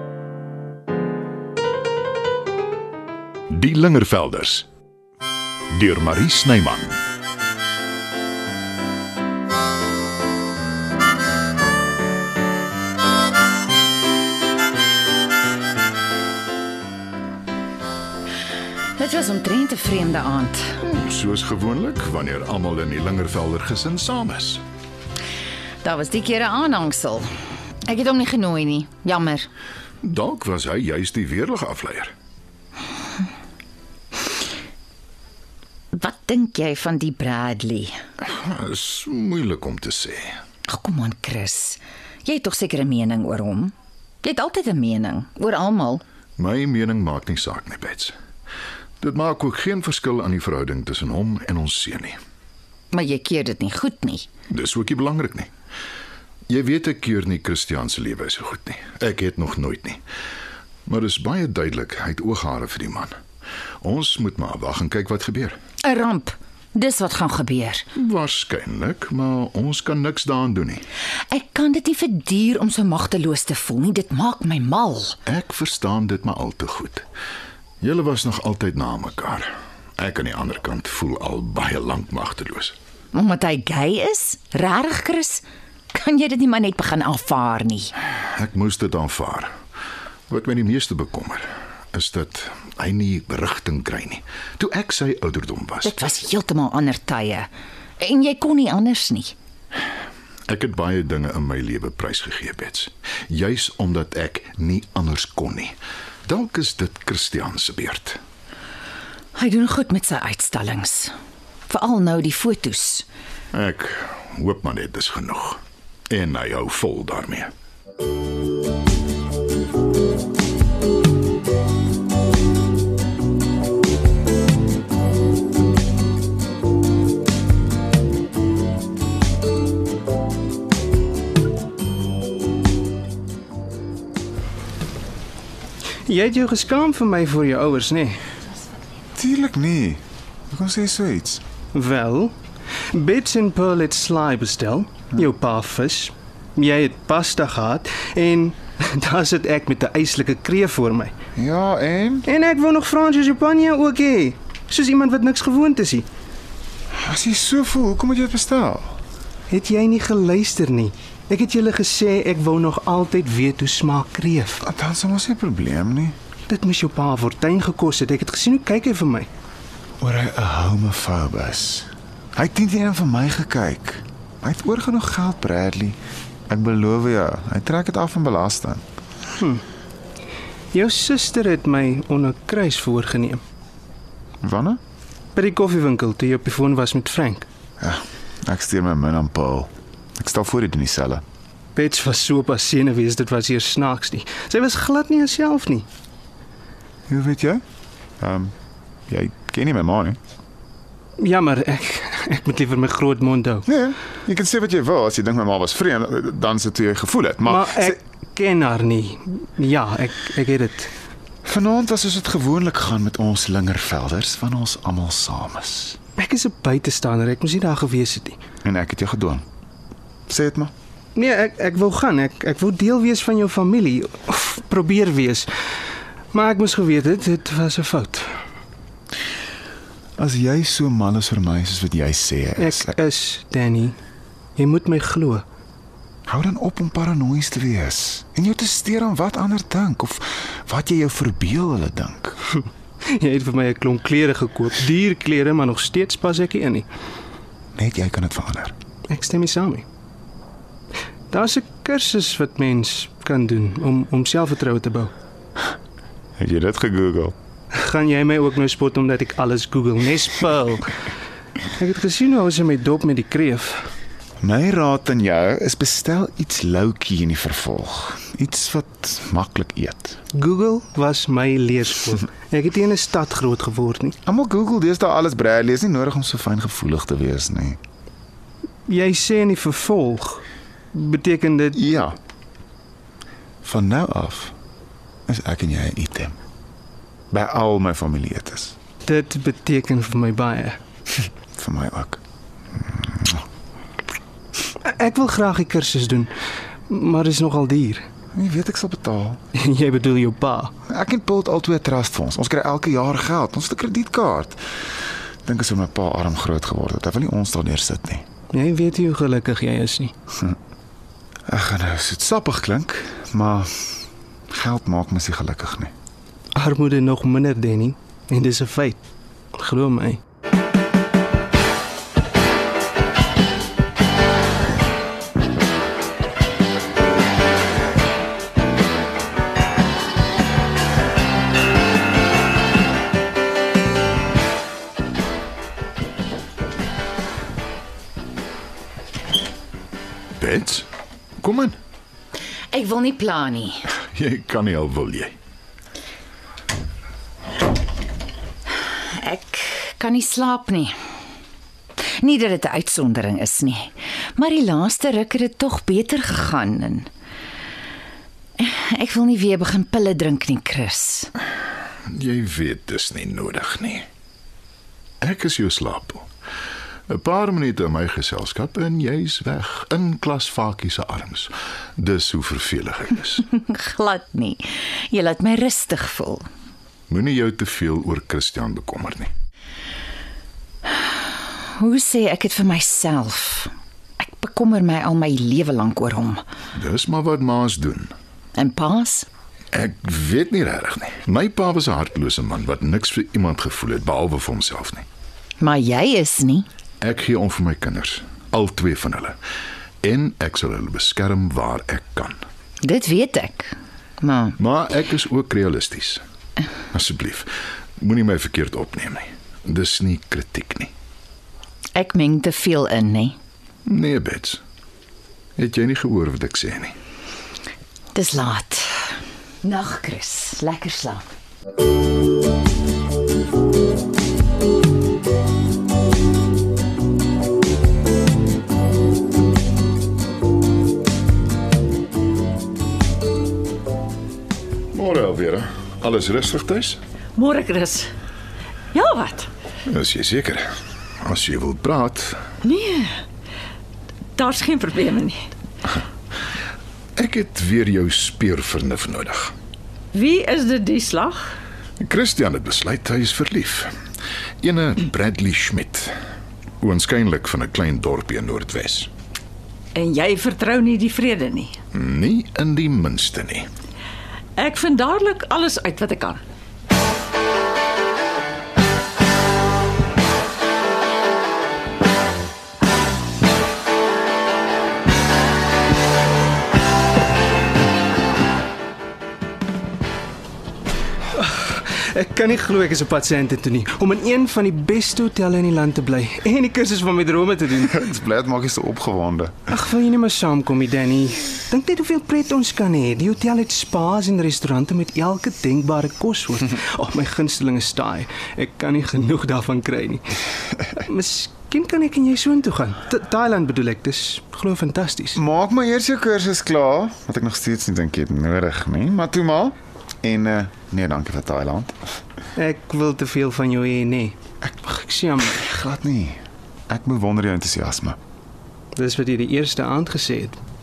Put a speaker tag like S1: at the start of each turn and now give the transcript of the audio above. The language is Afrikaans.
S1: Die Lingervelders deur Marie Snyman.
S2: Dit was omtrent 'n vreemde aand.
S1: Soos gewoonlik wanneer almal in die Lingervelder gesin saam is.
S2: Daar was die keer 'n aanhangsel. Ek het hom nie genooi nie. Jammer.
S1: Dalk was hy juis die weerlige afleier.
S2: Wat dink jy van die Bradley?
S1: Ah, Is moeilik om te sê.
S2: Ag kom aan, Chris. Jy het tog seker 'n mening oor hom. Jy het altyd 'n mening oor almal.
S1: My mening maak nie saak nie, Bets. Dit maak ook geen verskil aan die verhouding tussen hom en ons seun nie.
S2: Maar jy keer dit nie goed nie.
S1: Dis ook nie belangrik nie. Jy weet ek keur nie Christian se lewe so goed nie. Ek het nog nooit nie. Maar dis baie duidelik hy het ooghare vir die man. Ons moet maar wag en kyk wat gebeur.
S2: 'n Ramp. Dis wat gaan gebeur.
S1: Waarskynlik, maar ons kan niks daaraan doen nie.
S2: Ek kan dit nie verduur om so magteloos te voel nie. Dit maak my mal.
S1: Ek verstaan dit maar al te goed. Julle was nog altyd na mekaar. Ek aan die ander kant voel al baie lank magteloos.
S2: Omdat hy gay is? Regtig, Chris? Kan jy dit nie maar net begin aanvaar nie?
S1: Ek moes dit aanvaar. Wat my die meeste bekommer is dat hy nie rigting kry nie. Toe ek sy ouderdom was,
S2: Dit was heeltemal ander tye en jy kon nie anders nie.
S1: ek het baie dinge in my lewe prysgegee, Bets. Juis omdat ek nie anders kon nie. Dalk is dit Christian se beurt.
S2: Hy doen goed met sy uitstallings. Veral nou die fotos.
S1: Ek hoop maar net dis genoeg. En hy hou vol daarmee.
S3: Jy het jou geskaam vir my voor jou ouers, nê? Nee?
S4: Tuurlik nie. Hoekom sê jy so iets?
S3: Wel, Bits en Pearl het slaai bestel, jou pa vis. Jy het pasta gehad en daar sit ek met 'n yslike kreef voor my.
S4: Ja, en
S3: En ek wou nog Franse champagne ook hê, soos iemand wat niks gewoond is nie.
S4: as jy so voel, hoekom het jy dit bestel?
S3: Het jy nie geluister nie? Ek het julle gesê ek wou nog altyd weet hoe smaak kreef.
S4: Ah, Dan sou mos nie 'n probleem nie.
S3: Dit moes jou pa 'n fortuin gekos het. Ek het gesien hoe kyk hy vir my.
S4: Oor hy 'n homofoob is. Hy het nie een van my gekyk. Hy het oor genoeg geld, Bradley. Ek beloof jou, hy trek dit af van belasting.
S3: Jou suster het my onder kruis voorgeneem
S4: Wanneer?
S3: by die koffiewinkel toe jy op die foon was met Frank.
S4: Ja, ek stuur my min aan Paul. Ek stel voor jy doen dieselfde.
S3: Bets was so pas senuwees, dit was hier snaaks nie. Sy was glad nie haarself nie.
S4: Hoe weet jy? Ehm um, jy ken nie my ma nie.
S3: Jammer, ek ek moet liever my groot mond hou.
S4: Nee, jy kan sê wat jy wil. As jy dink my ma was vreemd, dan sit jy gevoel het, maar,
S3: Maar, maar ek ken haar nie. Ja, ek ek het dit.
S4: Vanaand was soos dit gewoonlik gaan met ons lingervelders van ons almal saam is.
S3: Ek is 'n buitestander, ek moes nie daar gewees het nie.
S4: En ek het jou gedwing. Sê dit maar.
S3: Nee, ek ek wou gaan. Ek ek wou deel wees van jou familie of probeer wees. Maar ek moes geweet het dit was 'n fout.
S4: As jy so mal is vir my soos wat jy sê is,
S3: Ek is Danny. Jy moet my glo.
S4: hou dan op om paranoïes te wees en jou te steur aan wat ander dink of wat jy jou verbeel hulle dink.
S3: Jy het vir my 'n klomp klere gekoop, duur klere, maar nog steeds pas ek nie in nie.
S4: Net jy kan dit verander.
S3: Ek stem mee saam. mee. Daar's 'n kursus wat mens kan doen om om selfvertroue te bou.
S4: Het jy dit gegoogel?
S3: Gaan jy my ook nou spot omdat ek alles Google, nes Pearl? Ek het gesien hoe sy my dop met die kreef.
S4: My raad aan jou is bestel iets loukie in die vervolg. Iets wat maklik eet.
S3: Google was my leerskool. Ek het nie in 'n stad groot geword nie.
S4: Almal Google deesdae alles, Bradley, is nie nodig om so fyngevoelig te wees nie.
S3: Jy sê in die vervolg beteken dit
S4: Ja. Van nou af is ek en jy 'n item by al my familielede.
S3: dit beteken vir my baie.
S4: Vir my ook.
S3: Ek wil graag die kursus doen, maar dit is nogal duur.
S4: Jy weet ek sal betaal.
S3: Jy bedoel jou pa.
S4: Ek en Paul het albei 'n trustfonds. Ons kry elke jaar geld. Ons het 'n kredietkaart. Dink as hoe my pa arm groot geword het. Hy wil nie ons daardeur sit nie.
S3: Jy weet nie hoe gelukkig jy is nie.
S4: Ek gaan nou soet sappig klink, maar geld maak mens nie gelukkig nie.
S3: Armoede nog minder, Danny, en dis 'n feit. Glo my.
S1: Bets, kom in.
S2: Ek wil nie pla nie.
S1: Jy kan nie al wil jy.
S2: Ek kan nie slaap nie. Nie dat dit 'n uitsondering is nie, maar die laaste ruk het dit tog beter gegaan en ek wil nie weer begin pille drink nie, Chris.
S1: Jy weet dis nie nodig nie. Ek is jou slaap. 'n Paar minute in my geselskap en jy's weg in klasvakie se arms. Dis hoe vervelig ek is.
S2: Glad nie. Jy laat my rustig voel.
S1: Moenie jou te veel oor Christian bekommer nie.
S2: Hoe sê ek dit vir myself? Ek bekommer my al my lewe lank oor hom.
S1: Dis maar wat ma's doen.
S2: En paas?
S1: Ek weet nie regtig nie. My pa was 'n hartlose man wat niks vir iemand gevoel het behalwe vir homself nie.
S2: Maar jy is nie.
S1: Ek gee om vir my kinders, al twee van hulle. En ek sal hulle beskerm waar ek kan.
S2: Dit weet ek. Maar
S1: Maar ek is ook realisties. Asseblief, moenie my verkeerd opneem nie. Dis nie kritiek nie.
S2: ek meng te veel in, nê.
S1: Nee, Bets. Het jy nie gehoor wat ek sê nie?
S2: Dis laat. Nag, Chris. Lekker slaap.
S1: Môre alweer. Alles rustig tuis?
S5: Môre Chris. Ja, wat?
S1: Is jy seker? As jy wil praat,
S5: Nee. Daar's geen probleme nie.
S1: ek het weer jou speurvernuf nodig.
S5: Wie is dit die slag?
S1: Christian het besluit hy is verlief. Ene Bradley Schmidt. Oënskynlik van 'n klein dorpie in Noordwes.
S5: En jy vertrou nie die vrede nie.
S1: Nie in die minste nie.
S5: Ek vind dadelik alles uit wat ek kan.
S3: Ek kan nie glo ek is op pad sente toe nie om in een van die beste hotelle in die land te bly en die kursus van my drome te doen.
S4: Dit bly dit maak jy so opgewonde.
S3: Ag, wil jy nie maar saamkom nie, Danny? Dink net hoeveel pret ons kan hê. Die hotel het spa's en restaurante met elke denkbare kossoort. Ag, oh, my gunsteling is taai. Ek kan nie genoeg daarvan kry nie. Miskien kan ek en jy soontoe gaan. Tha- Thailand bedoel ek. Dis glo fantasties.
S4: Maak maar eers jou kursus klaar, wat ek nog steeds nie dink jy het nodig nie, maar toe maar. En eh nee, dankie vir Thailand.
S3: Ek wil te veel van jou hê, nee. Ek mag ek sê, maar
S4: Glad nie. Ek bewonder jou entoesiasme.
S3: dis wat jy die eerste aand gesê het